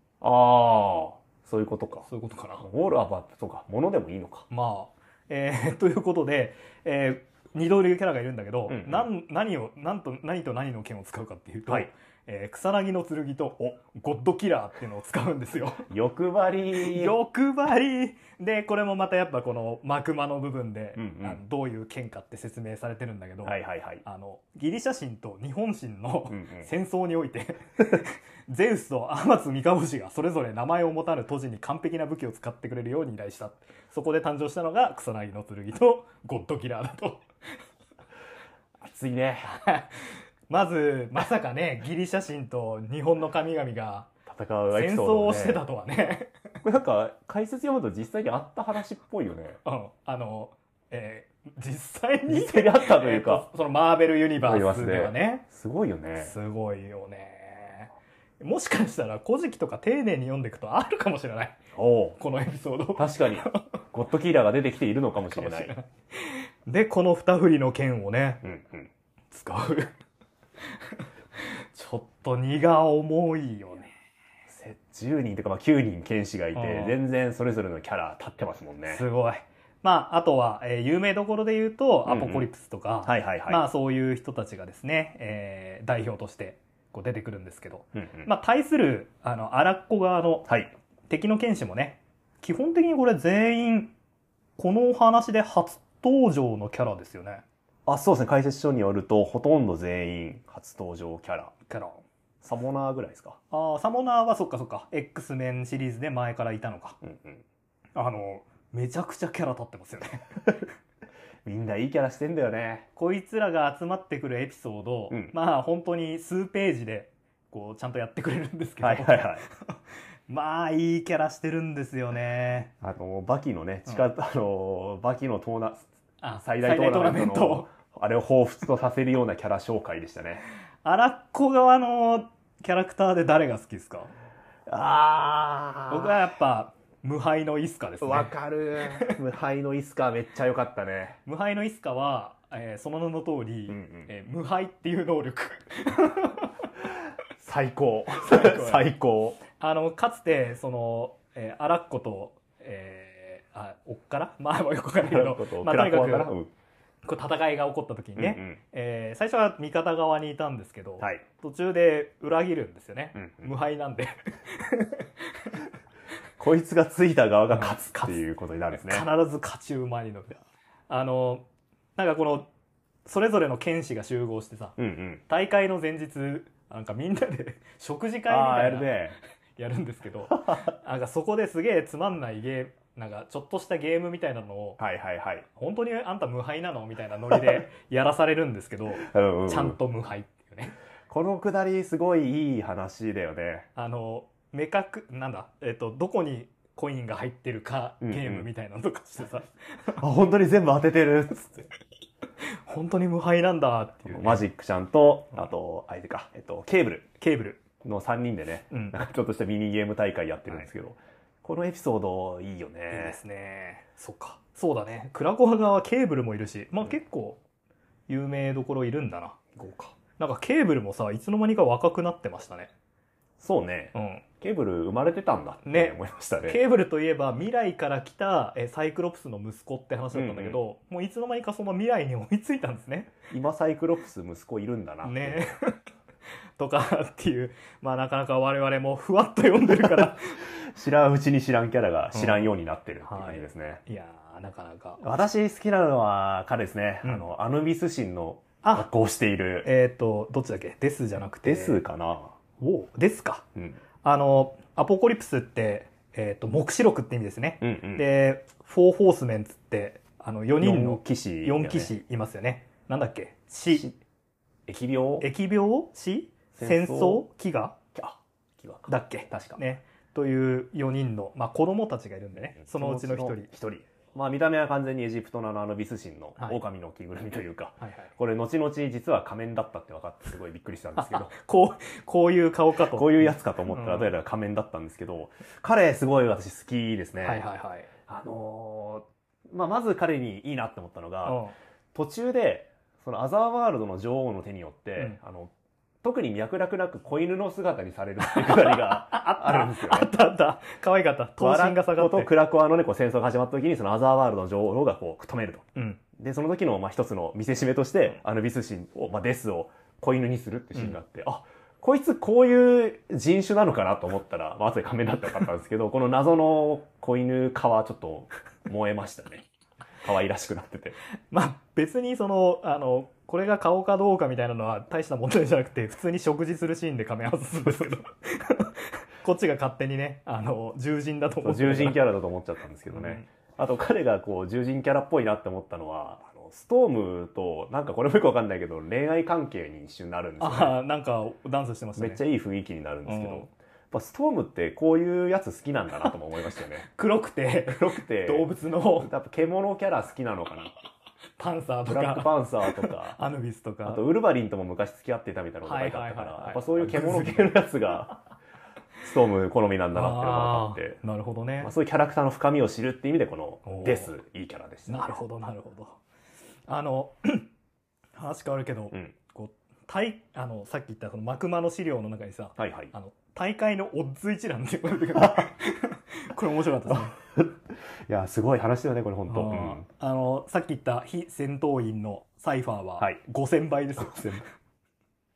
あそういうことかそういうことかなウォールアバーそうか物でもいいのかまあ、えー ということで、えー二刀流キャラがいるんだけど、うんうんなん何をなんと何と何の剣を使うかっていうと、はいえー草薙の剣とゴッドキラーっていうのを使うんですよ。欲張り欲張りでこれもまたやっぱこの幕間の部分で、うんうんあのどういう剣かって説明されてるんだけど、はいはいはい、あのギリシャ神と日本神の、うんうん戦争において ゼウスとアマツミカボシがそれぞれ名前を持たぬ都市に完璧な武器を使ってくれるように依頼したそこで誕生したのが草薙の剣とゴッドキラーだと熱いねまずまさかねギリシャ神と日本の神々が戦うエピ戦ソード、争ね、をしてたとはね これなんか解説読むと実際にあった話っぽい よねうんあの、えー実際に実際にあったというえー かとそのマーベルユニバースではねすごいよねすごいよねもしかしたら「古事記」とか丁寧に読んでいくとあるかもしれないおおこのエピソードう確 かにゴッドキーラーが出てきているのかもしれないでこの二振りの剣をねうんうん使うちょっと荷が重いよねせ10人とかまあ9人剣士がいてうん全然それぞれのキャラ立ってますもんねすごいまああとは、えー有名どころで言うとうんアうんポコリプスとか、はいはいはい、まあそういう人たちがですね、えー代表としてこう出てくるんですけど、うんうんまあ、対するあの荒っ子側のはい敵の剣士もね基本的にこれ全員このお話で初登場のキャラですよねあそうですね解説書によるとほとんど全員初登場キャラキャラサモナーぐらいですか、ああ、サモナーはそっかそっか。X メンシリーズで前からいたのか。うんうん、あの、めちゃくちゃキャラ立ってますよね。 みんないいキャラしてんだよねこいつらが集まってくるエピソードを、うんまあ本当に数ページで、こう、ちゃんとやってくれるんですけど、はいはい はいまあいいキャラしてるんですよね。あのバキのね地下、あのバキのトーナあ最大トーナメ最大トーナントメントのあれを彷彿とさせるようなキャラ紹介でしたね荒っ子側のキャラクターで誰が好きですかあ僕はやっぱ、無敗のイスカですね。かる無敗のイスカーめっちゃ良かったね無敗のイスカは、えーその名の通り、うんうんえー無敗っていう能力。 最高最高最高あの、かつて、その、えー、アラッコと、えー、あ、おっから まあ、よくわかんないけなるほど、どまあ、とクラにコかアからうく、んこう戦いが起こった時にね、うんえー最初は味方側にいたんですけど、うんはい途中で裏切るんですよね。うんうん無敗なんで、こいつがついた側が勝つっていうことになるんですね必ず勝ち馬に乗る。あの、なんかこの、それぞれの剣士が集合してさうんうん。大会の前日なんかみんなで食事会みああたー、やいるなね。やるんですけど なんかそこですげえつまんないゲームなんかちょっとしたゲームみたいなのをはいはいはい。本当にあんた無敗なのみたいなノリで やらされるんですけどうんうちゃん。と無敗っていうねこのくだり、すごいいい話だよね。あの目隠なんだ、えっとどこにコインが入ってるかゲうんうんームみたいなのとかしてさ、あ、本当に全部当ててる。 本当に無敗なんだっていうね、マジックちゃんと、あと、あれか、えっと、ケーブルケーブル、の3人で ね、うん、なんかちょっとしたミニゲーム大会やってるんですけど、このエピソードいいよいいでね。すねそっかそうだねクラコハ側はケーブルもいるしまあうん結構有名どころいるんだな豪華なんかケーブルもさいつの間にか若くなってましたねそうね。うんケーブル生まれてたんだってね思いましたね。ケーブルといえば未来から来たえサイクロプスの息子って話だったんだけど、もういつの間にかその未来に追いついたんですね今サイクロプス息子いるんだな。ね とかっていうまあなかなか我々もふわっと読んでるから知らんうちに知らんキャラが知らんようになってるっていう感じですね。 いやーなかなか私好きなのは彼ですね。うんあの、アヌビス神のあ格好をしている。えっ、とどっちだっけですじゃなくてですかな。おうですかうん。あのアポコリプスって、えー、と黙示録って意味ですね、うんうん。でフォーホースメンツってあの4人四の騎士だよね、 4騎士いますよねなんだっけし死疫病疫病死戦戦争争飢餓あ飢餓かだっけ確か、ねという4人の、まあ、子供たちがいるんでねそのうちの1人そ一人まあ見た目は完全にエジプトのあのアヌビス神のはい狼の着ぐるみというか、はいはいこれ後々実は仮面だったって分かってすごいびっくりしたんです けどこう、こういう顔かと。こういうやつかと思ったらうんどうやら仮面だったんですけど、彼すごい私好きですね、はいはいはい。あのーまあ、まず彼にいいなって思ったのが、うん途中でそのアザーワールドの女王の手によって、あの特に脈絡なく子犬の姿にされるっていうくだりがあるんですよね あったあった。可愛かった。頭身が下がっバラコとて。クラコアのね、こう戦争が始まった時に、そのアザーワールドの女王がこう、止めると。うん。で、その時の、まあ、一つの見せしめとして、アヌビス神を、まあ、デスを子犬にするってシーンがあって、あ、こいつこういう人種なのかなと思ったら、まあ、後で仮面だったらよかったんですけど、この謎の子犬化はちょっと燃えましたね。 可愛らしくなってて。まあ別にその、あの、これが顔かどうかみたいなのは大した問題じゃなくて、普通に食事するシーンで仮面外すんですけ ど。こっちが勝手にね、あの、獣人だと思って獣人キャャラだと思っちゃったんですけどね。あと彼がこう獣人キャラっぽいなって思ったのは、あのストームと、なんかこれもよくわかんないけど、恋愛関係に一瞬なるんですよ、ね。ああ、なんかダンスしてましためね。っちゃいい雰囲気になるんですけど、うんやっぱストームってこういうやつ好きなんだなとも思いましたよね黒くて、黒くて動物のやっぱ獣キャラ好きなのか なパンサーとブラックか、パンサーとかアヌビスとあかと。ウルヴァリンとも昔付き合ってたみたいなことが書いてあったかはいはいはいはらいやっぱそういう獣系のやつ がストーム好みなんだなっていうのが分かってあーなるほどねまあ、。そういうキャラクターの深みを知るっていう意味でこおのーデスいいキャラでしたね、なるほどなるほどあの 話変わるけど、うんこう大あのさっき言ったそのマクマの資料の中にさはいはいあの大会のオッズ一覧っていうのが あるんだけどこれ面白かったですねいやすごい話だよねこれ本当、うあんーあのさっき言った非戦闘員のサイファーははい5000倍ですよ、